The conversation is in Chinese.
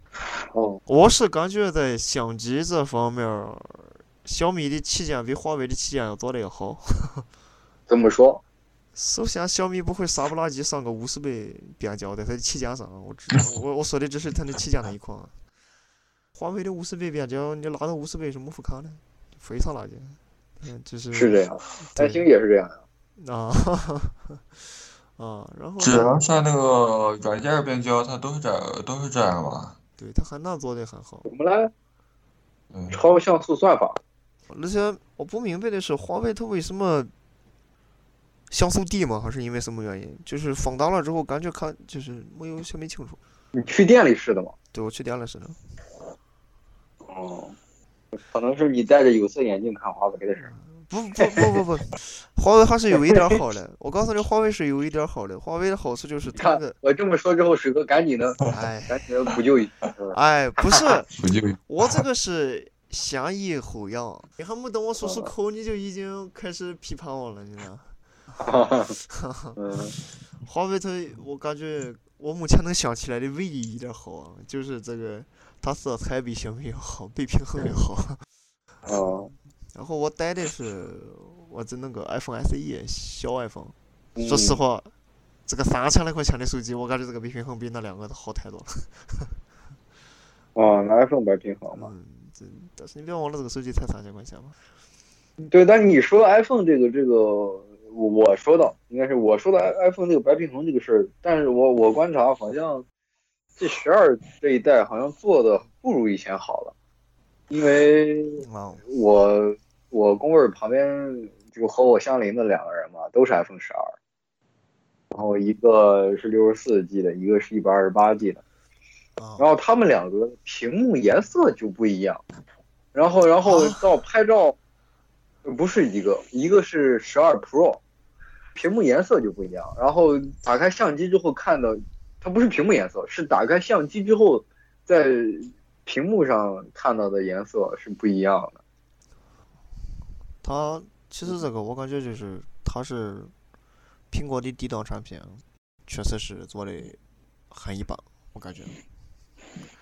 哦，我是感觉在相机这方面儿，小米的旗舰比华为的旗舰要做的要好。怎么说？首先，小米不会傻不拉几上个五十倍变焦在它的旗舰上，我只我我说的只是它的旗舰那一款。啊华为的五十倍变焦，你拉到五十倍是没法看的，非常垃圾。嗯，就是是这样，三对星也是这样呀。啊 啊，然后只呢要上那个软件变焦，它都是这都是这样吧？对它还那做的很好。我们来嗯，超像素算法，而且我不明白的是，华为它为什么像素低嘛，还是因为什么原因？就是放大了之后，感觉看就是没有小米清楚。你去店里试的吗？对我去点了是的，哦，可能是你戴着有色眼镜看华为的事儿。不不不不不，华为还是有一点好的。我告诉你，华为是有一点好的。华为的好处就是它看 的，我这么说之后，水哥赶紧的，哎赶紧的补 救一下。是吧哎，不是，不就我这个是详意吼样，你还没等我说出口，你就已经开始批判我了，你知道？嗯，华为它，我感觉我目前能想起来的唯一一点好啊，就是这个它色彩比小米要好，比平衡要好。 哦，然后我带的是我的那个 iPhone SE 小 iPhone，嗯说实话，这个三千来块钱的手机，我感觉这个比平衡比那两个都好太多了。哦，拿 iPhone 白平衡嘛。嗯，这但是你不要忘了这个手机才三千块钱嘛。对，但你说 iPhone 这个这个，我我说到应该是我说的 i- iPhone 这个白平衡这个事儿，但是我我观察好像这十二这一代好像做的不如以前好了，因为啊，我我工位儿旁边就和我相邻的两个人嘛，都是 iPhone 十二，然后一个是六十四 G 的，一个是一百二十八 G 的，啊然后他们两个屏幕颜色就不一样，然后然后啊到拍照，不是一个，一个是十二 Pro，屏幕颜色就不一样，然后打开相机之后看到，它不是屏幕颜色，是打开相机之后在屏幕上看到的颜色是不一样的。它其实这个我感觉就是它是苹果的低档产品，确实是做的很一般，我感觉。